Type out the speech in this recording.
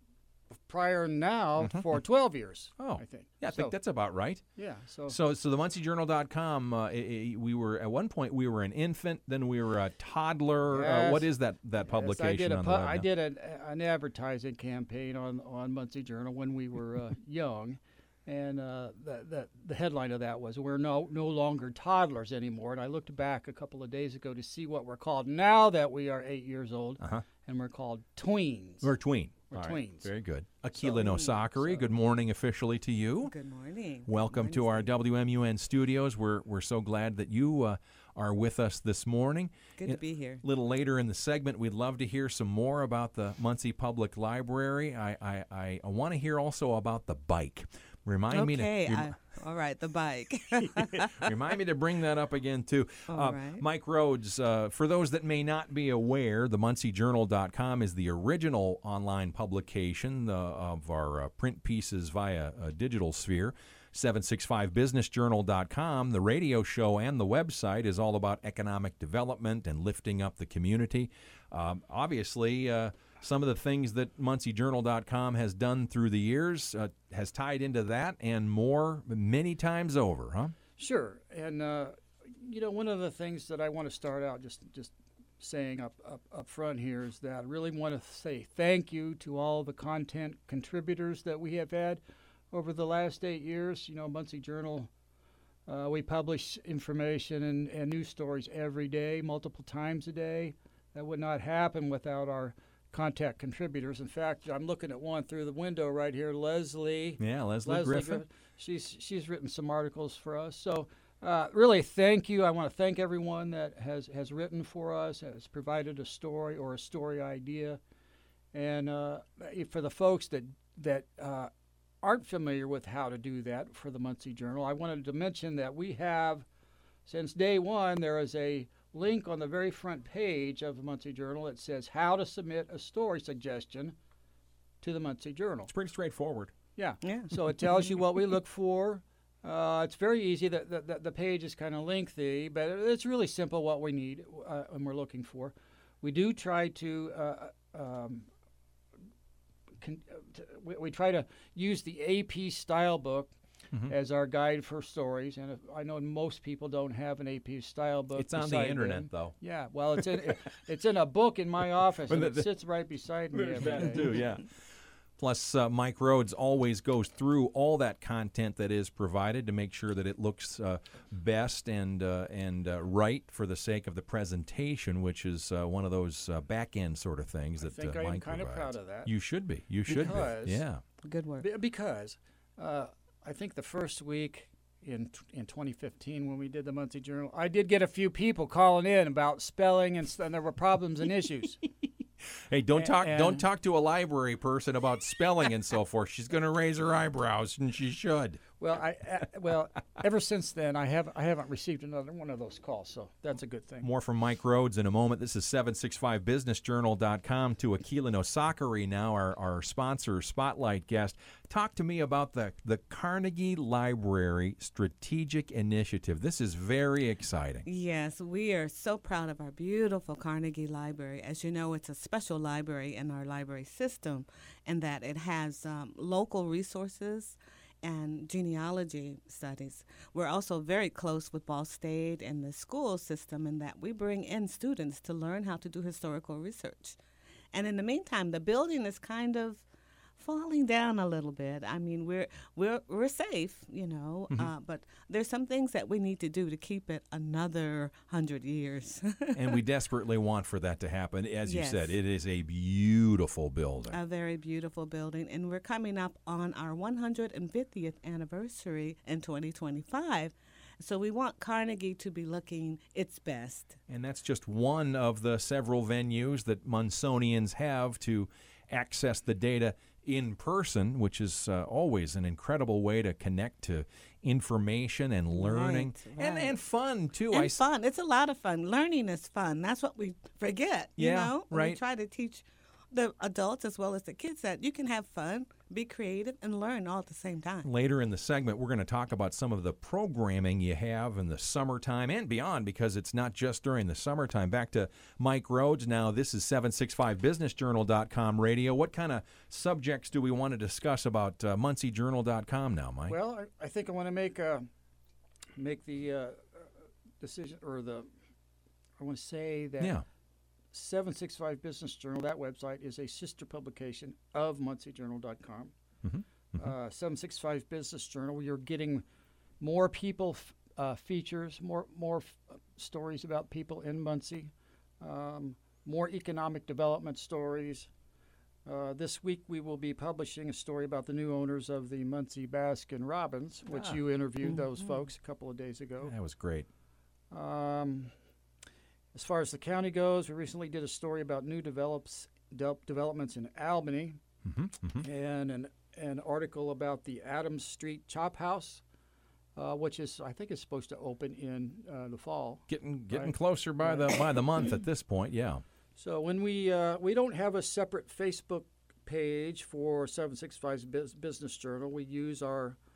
prior now for twelve years. Oh, I think. Yeah, I think that's about right. yeah. So, So, so the MuncieJournal.com, uh, we were at one point we were an infant, then we were a toddler. Uh, what Yes. is that that Yes, publication I did a on pu- I did an, an advertising campaign on on Muncie Journal when we were uh, young, and uh, the, the the headline of that was "We're no no longer toddlers anymore." And I looked back a couple of days ago to see what we're called now that we are eight years old, Uh-huh. and we're called tweens. We're tween. We're All right, tweens. Very good. Akilah Nosakhere, good morning officially to you. Good morning. Welcome to our WMUN studios. We're, we're so glad that you uh, are with us this morning. Good to be here. A little later in the segment, we'd love to hear some more about the Muncie Public Library. I, I, I, I want to hear also about the bike. Remind me to Okay. rem- I, all right. The bike. Remind me to bring that up again, too. All Uh, right. Mike Rhodes, uh, for those that may not be aware, the MuncieJournal.com is the original online publication uh, of our uh, print pieces via digital sphere. 765businessjournal.com, the radio show and the website is all about economic development and lifting up the community. Um, obviously, uh, some of the things that MuncieJournal.com has done through the years uh, has tied into that and more many times over, huh? Sure, and uh, you know one of the things that I want to start out just just saying up, up up front here is that I really want to say thank you to all the content contributors that we have had over the last eight years. You know, Muncie Journal. Uh, we publish information and, and news stories every day, multiple times a day. That would not happen without our contact contributors. In fact, I'm looking at one through the window right here, Leslie. Yeah, Leslie, Leslie Griffin. Griffin. She's she's written some articles for us. So uh, really, thank you. I want to thank everyone that has has written for us, has provided a story or a story idea, and uh, for the folks that that uh, aren't familiar with how to do that for the Muncie Journal, I wanted to mention that we have since day one there is a link on the very front page of the Muncie Journal that says how to submit a story suggestion to the Muncie Journal. It's pretty straightforward. Yeah. Yeah. So it tells you what we look for. Uh, it's very easy. The, the, the- the page is kind of lengthy, but it's really simple what we need uh, and we're looking for. We do try to, uh, um, con- uh, t- we, we try to use the AP style book Mm-hmm. as our guide for stories. And if, I know most people don't have an AP style book. It's on the internet, them. though. Yeah, well, it's in it's in a book in my office, Well, and the- it sits right beside me every day. yeah. Plus, uh, Mike Rhodes always goes through all that content that is provided to make sure that it looks uh, best and uh, and uh, right for the sake of the presentation, which is uh, one of those uh, back end sort of things that think uh, I am Mike kinda provides. proud of that. You should be. You should Because- be. Yeah. Good work. Be- because uh, I think the first week in in 2015 when we did the Muncie Journal, I did get a few people calling in about spelling and, and there were problems and issues. Hey, don't talk and- don't talk to a library person about spelling and so forth. She's going to raise her eyebrows, and she should. Well, I uh, well ever since then I have I haven't received another one of those calls, so that's a good thing. More from Mike Rhodes in a moment. This is 765businessjournal.com to Akilah Nosakhere now, our, our sponsor, spotlight guest. Talk to me about the, the Carnegie Library Strategic Initiative. This is very exciting. Yes, we are so proud of our beautiful Carnegie Library. As you know, it's a special library in our library system in that it has um, local resources and genealogy studies. We're also very close with Ball State and the school system in that we bring in students to learn how to do historical research. And in the meantime, the building is kind of falling down a little bit. I mean, we're we're we're safe, you know, uh, but there's some things that we need to do to keep it another hundred years. and we desperately want for that to happen. As you Yes. said, it is a beautiful building. a very beautiful building, and we're coming up on our 150th anniversary in 2025. So we want Carnegie to be looking its best. And that's just one of the several venues that Munsonians have to access the data in person, which is uh, always an incredible way to connect to information and learning Right, and, right. and fun too. I And s- fun. It's a lot of fun. Learning is fun. That's what we forget. Yeah, you know? Right. We try to teach the adults as well as the kids that you can have fun, be creative, and learn all at the same time. Later in the segment, we're going to talk about some of the programming you have in the summertime and beyond because it's not just during the summertime. Back to Mike Rhodes now. This is 765businessjournal.com radio. What kind of subjects do we want to discuss about uh, munciejournal.com now, Mike? Well, I, I think I want to make uh, make the uh, decision or the I want to say that yeah. 765 Business Journal, that website is a sister publication of MuncieJournal.com. Mhm, Uh, 765 Business Journal, you're getting more people f- uh, features, more more f- uh, stories about people in Muncie, um, more economic development stories. Uh, this week we will be publishing a story about the new owners of the Muncie Baskin Robbins, which Ah. you interviewed those folks a couple of days ago. That was great. Um, as far as the county goes, we recently did a story about new develops, de- developments in Albany hmm hmm and an, an article about the Adams Street Chop House, uh, which is, I think, is supposed to open in uh, the fall. Getting getting Right. closer by the by the month at this point. Yeah. So when we uh, we don't have a separate Facebook page for 765's Bus- Business Journal, we use our